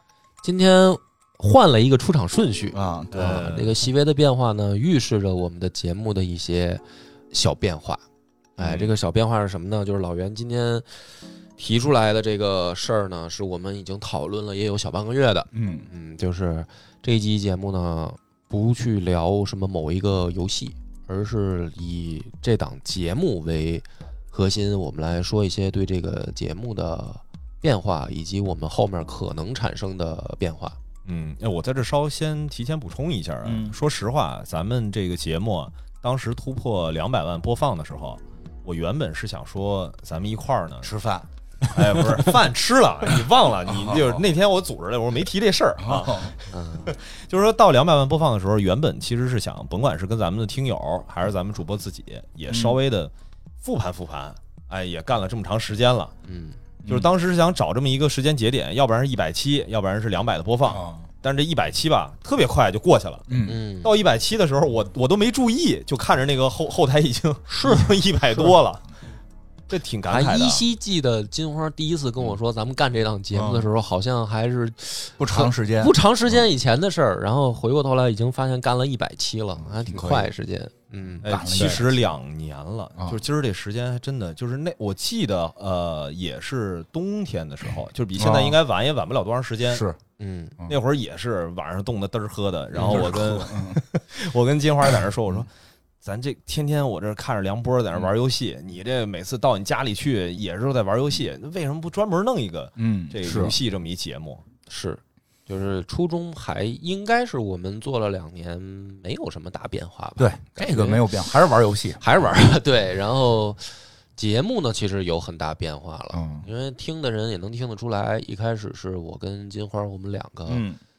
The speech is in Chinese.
今天换了一个出场顺序，啊，对，啊，这个细微的变化呢，预示着我们的节目的一些小变化。哎，嗯这个小变化是什么呢？就是老袁今天提出来的这个事儿呢，是我们已经讨论了也有小半个月的。嗯嗯，就是这一期节目呢，不去聊什么某一个游戏，而是以这档节目为核心，我们来说一些对这个节目的变化，以及我们后面可能产生的变化。嗯，哎，我在这稍先提前补充一下啊，嗯说实话，咱们这个节目啊当时突破两百万播放的时候，我原本是想说咱们一块儿呢，吃饭哎，不是饭吃了，你忘了， 你就是那天我组织的，我说没提这事儿啊，嗯，就是说到两百万播放的时候，原本其实是想，甭管是跟咱们的听友还是咱们主播自己，也嗯稍微的复盘复盘，哎，也干了这么长时间了，嗯，就是当时是想找这么一个时间节点，要不然是一百期，要不然是两百的播放，啊，但是这一百期吧，特别快就过去了。嗯嗯，到一百期的时候，我我都没注意，就看着那个后后台 已经是一百多了，这挺感还慨的依。稀记得金花第一次跟我说咱们干这档节目嗯的时候，好像还是不长时间不，长时间以前的事儿，然后回过头来已经发现干了一百期了，还挺挺可以快时间。嗯哎赶，了其实两年了啊，就是今儿这时间还真的就是那，我记得呃也是冬天的时候，就是比现在啊应该晚也晚不了多长时间。是，嗯，那会儿也是晚上冻得嘚儿喝的，然后我跟嗯 我跟金花在那儿说，我说。咱这天天我这看着梁波在那儿玩游戏，嗯你这每次到你家里去也是在玩游戏，那为什么不专门弄一个嗯，这是游戏这么一节目？是，就是初中还应该是我们做了两年，没有什么大变化吧？对这个没有变，还是玩游戏，还是玩儿 对。然后节目呢，其实有很大变化了，嗯因为听的人也能听得出来，一开始是我跟金花我们两个，嗯，